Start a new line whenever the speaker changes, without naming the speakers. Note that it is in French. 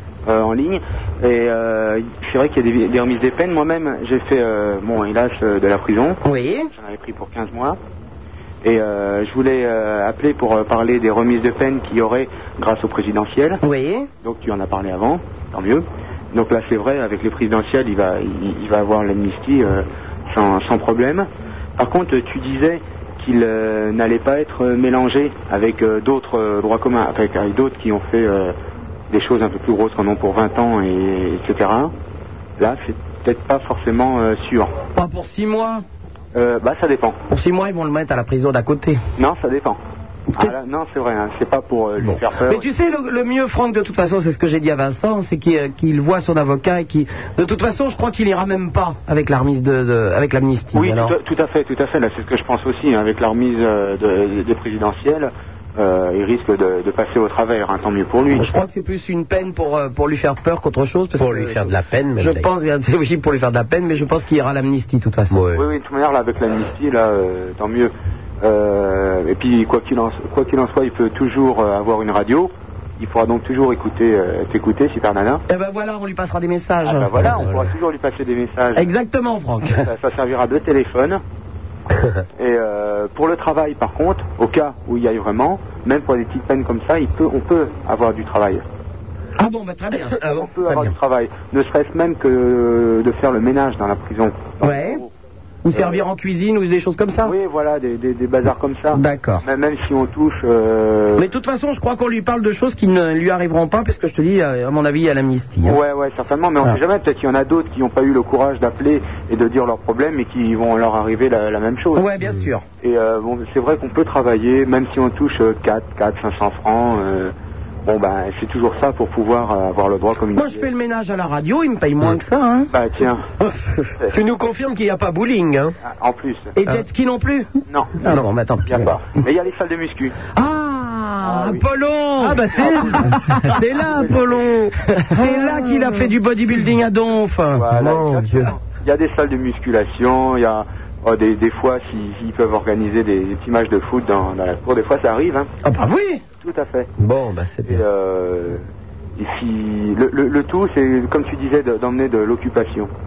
euh, en ligne. Et euh, c'est vrai qu'il y a des, des remises des peines. Moi-même, j'ai fait, euh, bon, hélas, euh, de la prison.
Oui.
J'en avais pris pour 15 mois. Et euh, je voulais euh, appeler pour euh, parler des remises de peine qu'il y aurait grâce au présidentiel.
Oui.
Donc tu en as parlé avant, tant mieux. Donc là c'est vrai, avec les présidentielles, il va, il, il va avoir l'amnistie euh, sans, sans problème. Par contre, tu disais qu'il euh, n'allait pas être euh, mélangé avec euh, d'autres euh, droits communs, avec, avec d'autres qui ont fait euh, des choses un peu plus grosses, comme ont pour 20 ans, et, etc. Là, c'est peut-être pas forcément euh, sûr.
Pas pour six mois.
Euh, bah ça dépend.
Pour six mois, ils vont le mettre à la prison d'à côté.
Non, ça dépend. Ah, là, non, c'est vrai, hein, c'est pas pour euh, lui faire peur.
Mais tu sais, le, le mieux, Franck, de toute façon, c'est ce que j'ai dit à Vincent, c'est qu'il euh, qu'il voit son avocat et qu'il. De toute façon, je crois qu'il ira même pas avec la remise de, de- avec l'amnistie.
Oui,
alors.
tout à, tout à fait, tout à fait. Là, c'est ce que je pense aussi. hein, avec la remise euh, de- des présidentielles, euh, il risque de, de passer au travers. hein, tant mieux pour lui.
Ah, Je crois que c'est plus une peine pour, euh, pour lui faire peur qu'autre chose. Parce
Pour
que-
lui faire de la peine, mais
Je pense, c'est oui, pour lui faire de la peine, mais je pense qu'il ira à l'amnistie, de toute façon.
Oui, oui, de toute manière, là, avec l'amnistie, là, euh, tant mieux. Euh, et puis, quoi qu'il en, quoi qu'il en soit, il peut toujours euh, avoir une radio. Il pourra donc toujours écouter, euh, t'écouter, Super Nana.
Eh ben voilà, on lui passera des messages.
Ah, bah voilà, on pourra toujours lui passer des messages.
Exactement, Franck.
ça, ça servira de téléphone. Et euh, pour le travail, par contre, au cas où il y aille vraiment, même pour des petites peines comme ça, il peut, on peut avoir du travail.
Ah bon, bah très bien.
on peut avoir du travail, ne serait-ce même que de faire le ménage dans la prison. Dans le
Ouais.
bureau.
Ou servir en cuisine ou des choses comme ça.
Euh, Oui, voilà, des, des, des bazars comme ça.
D'accord.
Même, même si on touche. euh,
Mais de toute façon, je crois qu'on lui parle de choses qui ne lui arriveront pas, puisque je te dis, euh, à mon avis, à l'amnistie. hein.
Ouais, ouais, certainement, mais on
Ah.
sait jamais. Peut-être qu'il y en a d'autres qui n'ont pas eu le courage d'appeler et de dire leurs problèmes et qui vont leur arriver la, la même chose.
Ouais, bien sûr.
Et euh, bon, c'est vrai qu'on peut travailler, même si on touche euh, 4, 4, 500 francs. euh, bon, ben, c'est toujours ça pour pouvoir euh, avoir le droit comme une.
Moi, je fais le ménage à la radio, il me paye moins que ça, hein.
Bah, tiens, Ah,
Tu nous confirmes qu'il n'y a pas bowling, hein
en plus.
Et jet ski non plus
Non,
Ah non, mais attends.
il n'y a pas. Mais il y a les salles de muscu.
Ah,
Ah, oui.
Apollon Ah bah c'est c'est là Apollon C'est là qu'il a fait du bodybuilding à Donf
Voilà,
Mon
exactement.
Dieu.
Il y a des salles de musculation, il y a oh, des, des fois, s'ils s'ils peuvent organiser des, des petits matchs de foot dans, dans la cour, des fois ça arrive, hein.
Ah bah oui
tout à fait.
Bon, bah c'est
Et,
bien.
euh, et si- le, le- le tout, c'est comme tu disais, de- d'emmener de l'occupation.